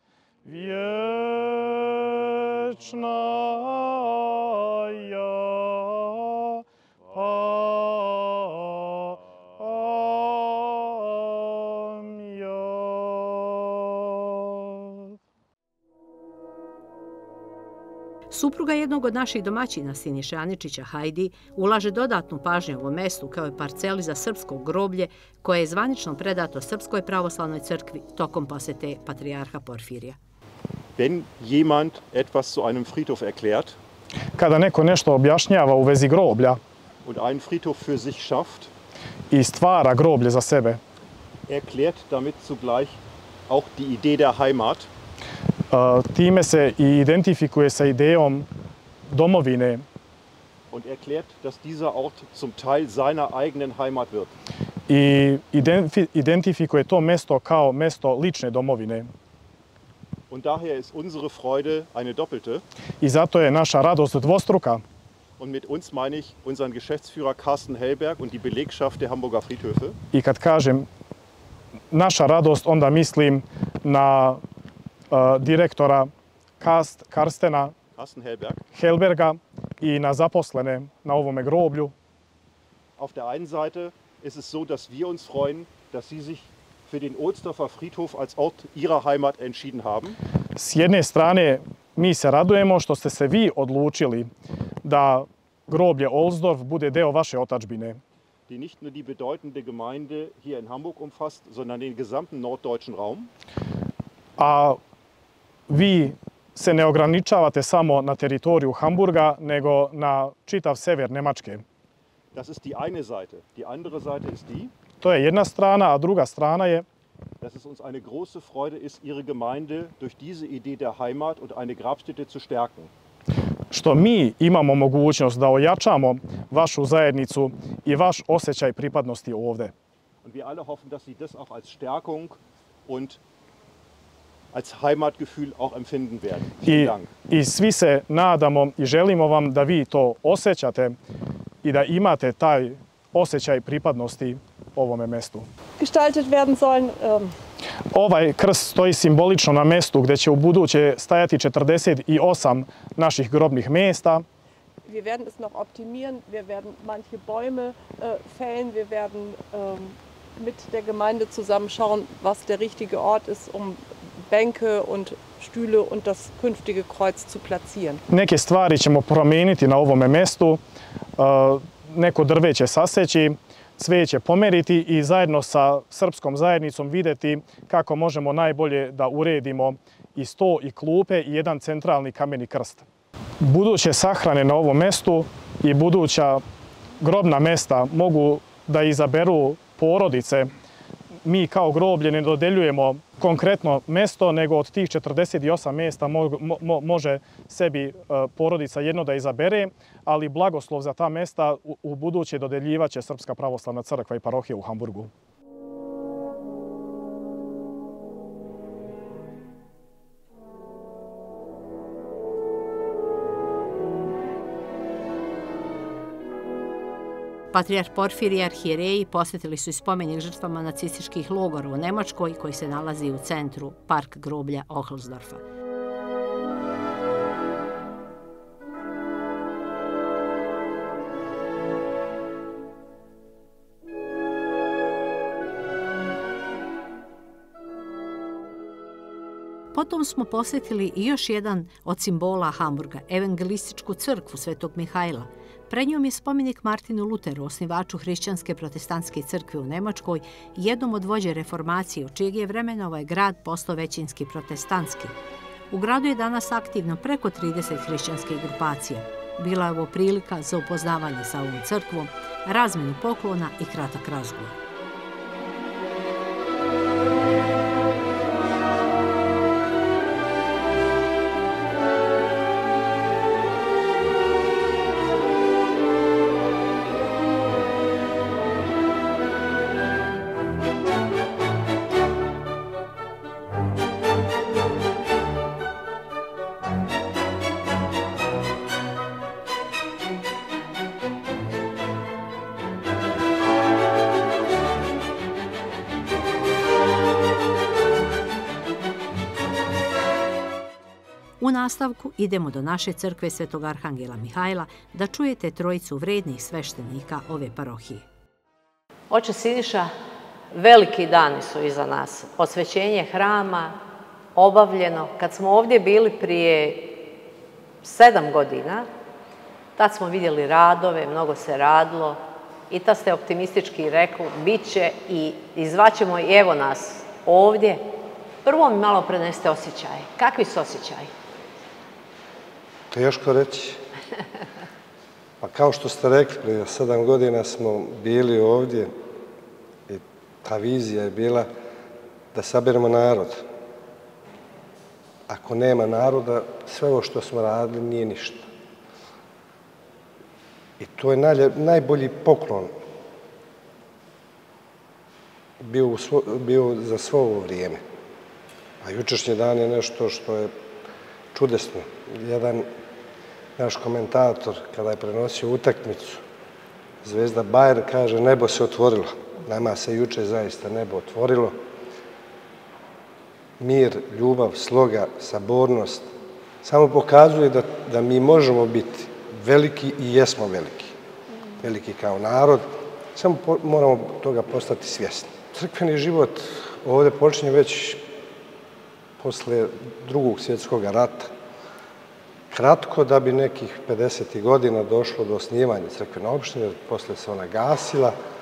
Supruga jednog od naših domaćina, Siniše Aničića Hajdi, ulaže dodatnu pažnju ovom mestu kao i parceli za srpsko groblje koje je zvanično predato Srpskoj pravoslavnoj crkvi tokom posete Patrijarha Porfirija. Wenn jemand etwas zu einem Friedhof erklärt, Kada neko nešto objašnjava u vezi groblja und einen Friedhof für sich schafft, i stvara groblje za sebe, erklärt damit zugleich auch die Idee der Heimat time se i identifikuje sa idejom domovine und erklärt, dass dieser Ort zum Teil seiner eigenen Heimat wird. i identifikuje to mesto kao mesto lične domovine. Und daher ist unsere Freude eine doppelte. I zato je naša radost dvostruka. Und mit uns meine ich unseren Geschäftsführer Carsten Hellberg und die Belegschaft der Hamburger Friedhöfe. I kad kažem naša radost, onda mislim na direktora Kast, Karstena Helberg. Helberga i na zaposlene na ovome groblju. Auf der einen Seite ist es so, dass wir uns freuen, dass Sie sich für den Ohlsdorfer Friedhof als Ort Ihrer Heimat entschieden haben. S jedne strane, mi se radujemo što ste se vi odlučili da groblje Olsdorf bude deo vaše otačbine. Die nicht nur die bedeutende Gemeinde hier in Hamburg umfasst, sondern den gesamten norddeutschen Raum. A vi se ne ograničavate samo na teritoriju Hamburga, nego na čitav sever Nemačke. Das ist die eine Seite. Die andere Seite ist die, To je jedna strana, a druga strana je dass es uns eine große Freude ist, Ihre Gemeinde durch diese Idee der Heimat und eine Grabstätte zu stärken. što mi imamo mogućnost da ojačamo vašu zajednicu i vaš osjećaj pripadnosti ovde. Und wir alle hoffen, dass Sie das auch als Stärkung und als Heimatgefühl auch empfinden werden. Vielen Dank. I svi se nadamo i želimo vam da vi to osjećate i da imate taj osjećaj pripadnosti ovome mestu. gestaltet werden sollen. Ähm, Ovaj krst stoji simbolično na mestu gdje će u buduće stajati 48 naših grobnih mesta. wir werden es noch optimieren. Wir werden manche Bäume äh, fällen. Wir werden ähm, mit der Gemeinde zusammen schauen, was der richtige Ort ist, um Bänke und Stühle und das künftige Kreuz zu platzieren. Neke stvari ćemo promijeniti na ovome mestu. E, neko drveće saseći, cvijeće pomeriti i zajedno sa srpskom zajednicom videti kako možemo najbolje da uredimo i sto i klupe i jedan centralni kameni krst. Buduće sahrane na ovom mestu i buduća grobna mesta mogu da izaberu porodice mi kao groblje ne dodeljujemo konkretno mesto, nego od tih 48 mjesta može sebi e, porodica jedno da izabere, ali blagoslov za ta mesta u buduće dodeljivaće Srpska pravoslavna crkva i parohija u Hamburgu. Patrijar Porfir i arhijereji posjetili su i spomenik žrtvama nacističkih logora u Nemačkoj koji se nalazi u centru park groblja Ohlsdorfa. Potom smo posjetili i još jedan od simbola Hamburga, evangelističku crkvu Svetog Mihajla, Pred njom je spomenik Martinu Luteru, osnivaču Hrišćanske protestantske crkve u Nemačkoj, jednom od vođe reformacije, u čijeg je vremena ovaj grad postao većinski protestantski. U gradu je danas aktivno preko 30 hrišćanskih grupacija. Bila je ovo prilika za upoznavanje sa ovom crkvom, razmenu poklona i kratak razgovor. Nastavku idemo do naše crkve Svetog Arhangela Mihajla da čujete trojicu vrednih sveštenika ove parohije. Oče Siniša, veliki dani su iza nas. Osvećenje hrama obavljeno. Kad smo ovdje bili prije sedam godina, tad smo vidjeli radove, mnogo se radilo i tad ste optimistički rekli, bit će i izvaćemo i evo nas ovdje. Prvo mi malo preneste osjećaje. Kakvi su osjećaji? Teško reći. Pa kao što ste rekli, prije sedam godina smo bili ovdje i ta vizija je bila da saberemo narod. Ako nema naroda, sve ovo što smo radili nije ništa. I to je najlje, najbolji poklon bio, svo, bio za svo ovo vrijeme. A jučešnji dan je nešto što je čudesno. Jedan naš komentator, kada je prenosio utakmicu, Zvezda Bajer kaže, nebo se otvorilo. Nama se juče zaista nebo otvorilo. Mir, ljubav, sloga, sabornost, samo pokazuje da, da mi možemo biti veliki i jesmo veliki. Veliki kao narod, samo po, moramo toga postati svjesni. Crkveni život ovdje počinje već posle drugog svjetskog rata, kratko da bi nekih 50. godina došlo do osnivanja crkvene opštine, posle se ona gasila,